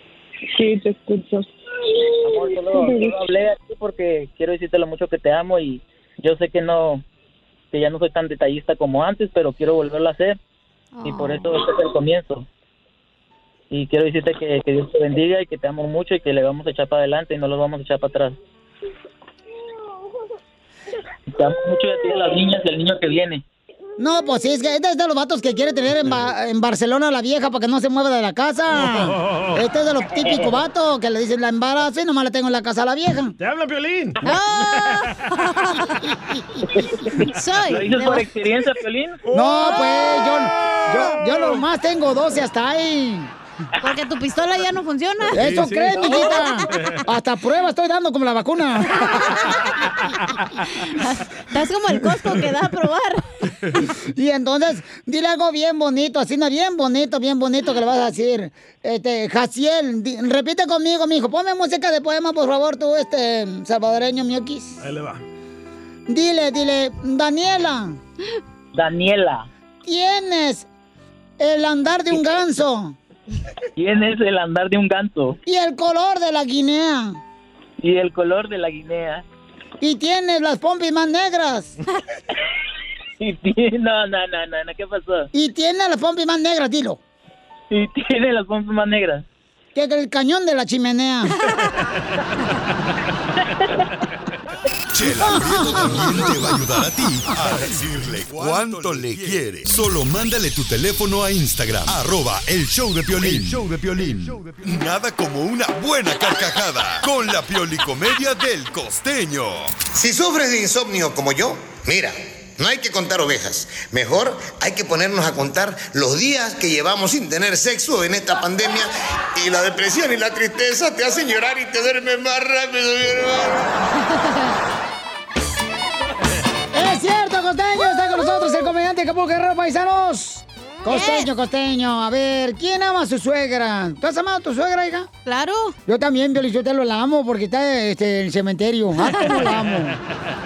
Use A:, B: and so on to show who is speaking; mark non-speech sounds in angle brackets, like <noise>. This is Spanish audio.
A: Sí, te escucho.
B: Amor, solo,
C: <laughs>
B: solo hablé a ti porque quiero decirte lo mucho que te amo y yo sé que no, que ya no soy tan detallista como antes, pero quiero volverlo a hacer y por eso este es el comienzo. Y quiero decirte que, que Dios te bendiga y que te amo mucho y que le vamos a echar para adelante y no los vamos a echar para atrás. Te amo mucho y a ti y a las niñas y al niño que viene.
C: No, pues sí, es que este es de los vatos que quiere tener en, Ba- en Barcelona a la vieja para que no se mueva de la casa. Este es de los típicos vatos que le dicen la embarazo y nomás la tengo en la casa a la vieja. Ah.
D: ¡Te habla, Piolín!
B: <laughs> ¿Lo
C: Soy
B: dices
C: de
B: por
C: Ba-
B: experiencia, Piolín?
C: No, pues yo, yo, yo nomás tengo 12 hasta ahí.
E: Porque tu pistola ya no funciona.
C: Eso crees, mijita. Hasta prueba estoy dando como la
E: <laughs>
C: vacuna.
E: Estás como el Costco que da a probar.
C: Y entonces, dile algo bien bonito, así no, bien bonito, bien bonito que le vas a decir. Este, Jaciel, di- repite conmigo, mijo. Ponme música de poema, por favor, tú, este, salvadoreño miokis.
D: Ahí le va.
C: Dile, dile, Daniela,
B: Daniela,
C: tienes el andar de un ganso
B: ¿quién es el andar de un ganso?
C: y el color de la guinea.
B: Y el color de la guinea.
C: Y tienes las pompis más negras.
B: <laughs> Y tiene- no, no, no, no, no, ¿qué pasó?
C: Y tienes las pompis más negras, dilo.
B: Y tiene las pompas más negras.
C: Que el cañón de
B: <laughs>
C: la chimenea.
F: Chela Prieto también te va a ayudar a ti a decirle cuánto le quiere. Solo mándale tu teléfono a Instagram, arroba el show de Piolín. show de Piolín. Nada como una buena carcajada con la piolicomedia del costeño.
G: Si sufres de insomnio como yo, mira, no hay que contar ovejas. Mejor hay que ponernos a contar los días que llevamos sin tener sexo en esta pandemia y la depresión y la tristeza te hacen llorar y te duermes más rápido, mi hermano.
C: ¡Es cierto, Costeño! Está con nosotros el comediante Capul Guerrero Paisanos. Costeño, costeño. A ver, ¿quién ama a su suegra? ¿Tú has amado a tu suegra, hija?
E: Claro.
C: Yo también, Violín, yo te lo la amo porque está este, en el cementerio. Ah, cómo la amo.